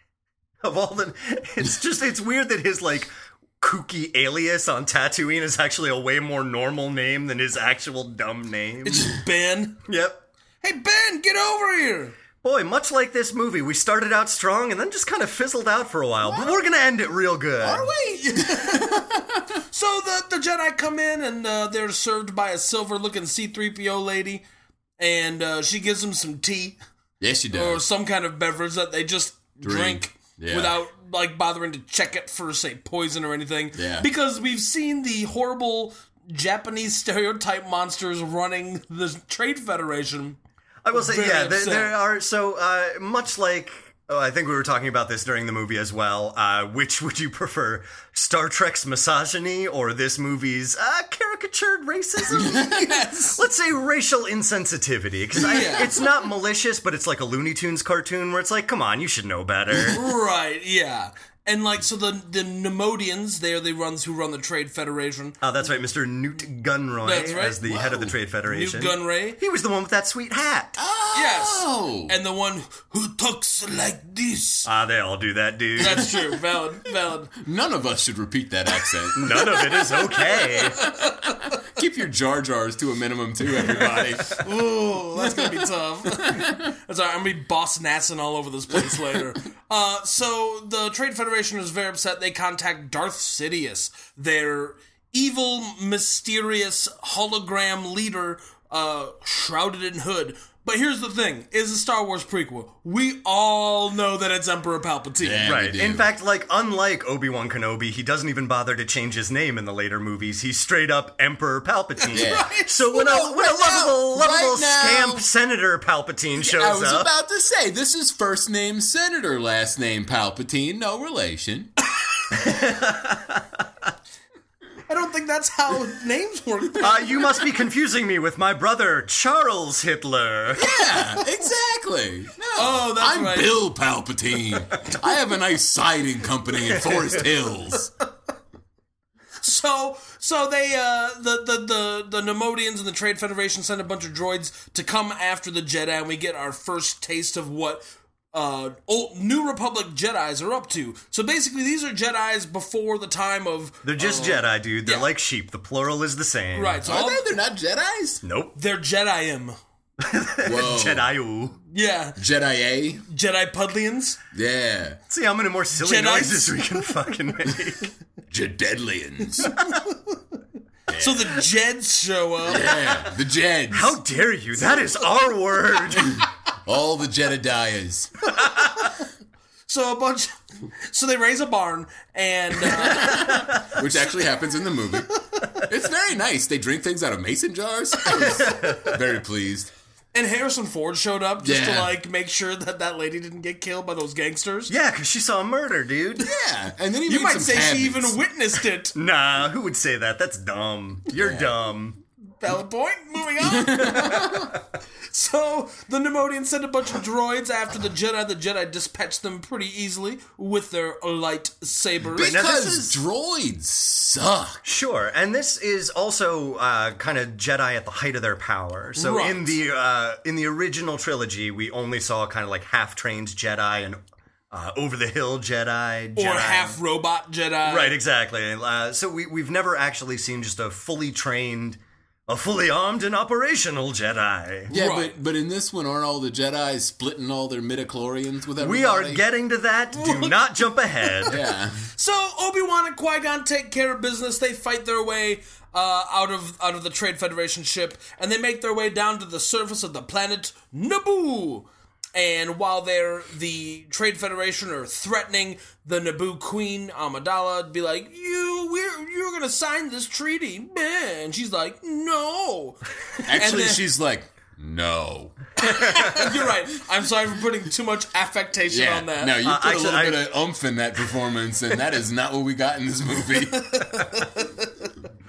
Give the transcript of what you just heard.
Of all the. It's just, it's weird that his, like, kooky alias on Tatooine is actually a way more normal name than his actual dumb name. It's just Ben. Yep. Hey Ben, get over here! Boy, much like this movie, we started out strong and then just kind of fizzled out for a while, but we're gonna end it real good. Wait. so the the Jedi come in and uh, they're served by a silver looking C three PO lady, and uh, she gives them some tea Yes, she or does. some kind of beverage that they just drink, Drink. Yeah. without like bothering to check it for say poison or anything. Yeah. Because we've seen the horrible Japanese stereotype monsters running the Trade Federation. I will say, Very yeah, there, upset. there are so uh, much like. Oh, I think we were talking about this during the movie as well. Uh, which would you prefer, Star Trek's misogyny or this movie's uh, caricatured racism? yes. Let's say racial insensitivity, because Yeah. it's not malicious, but it's like a Looney Tunes cartoon where it's like, come on, you should know better. Right. Yeah. And like so, the the Nemodians, they're the ones who run the Trade Federation. oh, that's right, Mr. Newt Gunroy That's right. as the head of the Whoa. Trade Newt Federation. Gunray. he was the one with that sweet hat. Oh! And the one who talks like this. Ah, they all do that, dude. That's true. Valid. Valid. None of us should repeat that accent. None of it is okay. Keep your Jar Jars to a minimum, too, everybody. Ooh, that's gonna be tough. that's all right. I'm gonna be boss nassin all over this place later. Uh, so the Trade Federation is very upset. They contact Darth Sidious, their evil, mysterious hologram leader, uh, shrouded in hood. But here's the thing: is a Star Wars prequel. We all know that it's Emperor Palpatine. Yeah. Right. do. In fact, like unlike Obi Wan Kenobi, he doesn't even bother to change his name in the later movies. He's straight up Emperor Palpatine. Yeah. Right. So when a No, when a right now, lovable lovable right now. scamp Senator Palpatine shows I was up, about to say, this is first name Senator, last name Palpatine, no relation. I don't think that's how names work. uh, you must be confusing me with my brother Charles Hitler. Yeah, exactly. No, Oh, that's I'm right. Bill Palpatine. I have a nice siding company in Forest Hills. So, so they, uh, the, the, the, the Nemodians and the Trade Federation send a bunch of droids to come after the Jedi, and we get our first taste of what, uh, old, New Republic Jedis are up to. So basically, these are Jedis before the time of, They're Oh. just Jedi, dude. They're yeah. like sheep. The plural is the same. right, so all, Are they? They're not Jedi's. Nope. they're Jediim. Whoa. Jedi. Yeah, Jedi A. Jedi Pudlians. Yeah. See how many more silly Jedi's- noises we can fucking make. Jededlians. So the Jeds show up. yeah. The Jeds. How dare you? That is our word. All the Jedediahs. So a bunch, so they raise a barn, and, uh, Which actually happens in the movie. It's very nice. They drink things out of mason jars. I was very pleased. and Harrison Ford showed up just to, Yeah. like, make sure that that lady didn't get killed by those gangsters. yeah, because she saw a murder, dude. Yeah. And then he You made might some say she even cabinets. witnessed it. Nah, who would say that? That's dumb. You're Yeah. dumb. Valid point. Moving on. so the Nemodians sent a bunch of droids after the Jedi. The Jedi dispatched them pretty easily with their lightsabers. now this Because is- droids suck. Sure, and this is also uh, kind of Jedi at the height of their power. So Right. in the uh, in the original trilogy, we only saw kind of like half trained Jedi and uh, over the hill Jedi, Or Jedi. half robot Jedi. right, exactly. Uh, so we we've never actually seen just a fully trained a fully armed and operational Jedi. Yeah, Right. but but in this one, aren't all the Jedi splitting all their midichlorians with everybody? We are getting to that. Do not jump ahead. Yeah. So Obi Wan and Qui Gon take care of business. They fight their way uh, out of out of the Trade Federation ship, and they make their way down to the surface of the planet Naboo. And while they're the Trade Federation are threatening the Naboo Queen Amidala, to be like, "You, we're you're gonna sign this treaty," Meh. and she's like, "No." Actually, then- she's like, no. you're right. I'm sorry for putting too much affectation Yeah. on that. No, you put actually, a little I- bit of umph in that performance, and that is not what we got in this movie.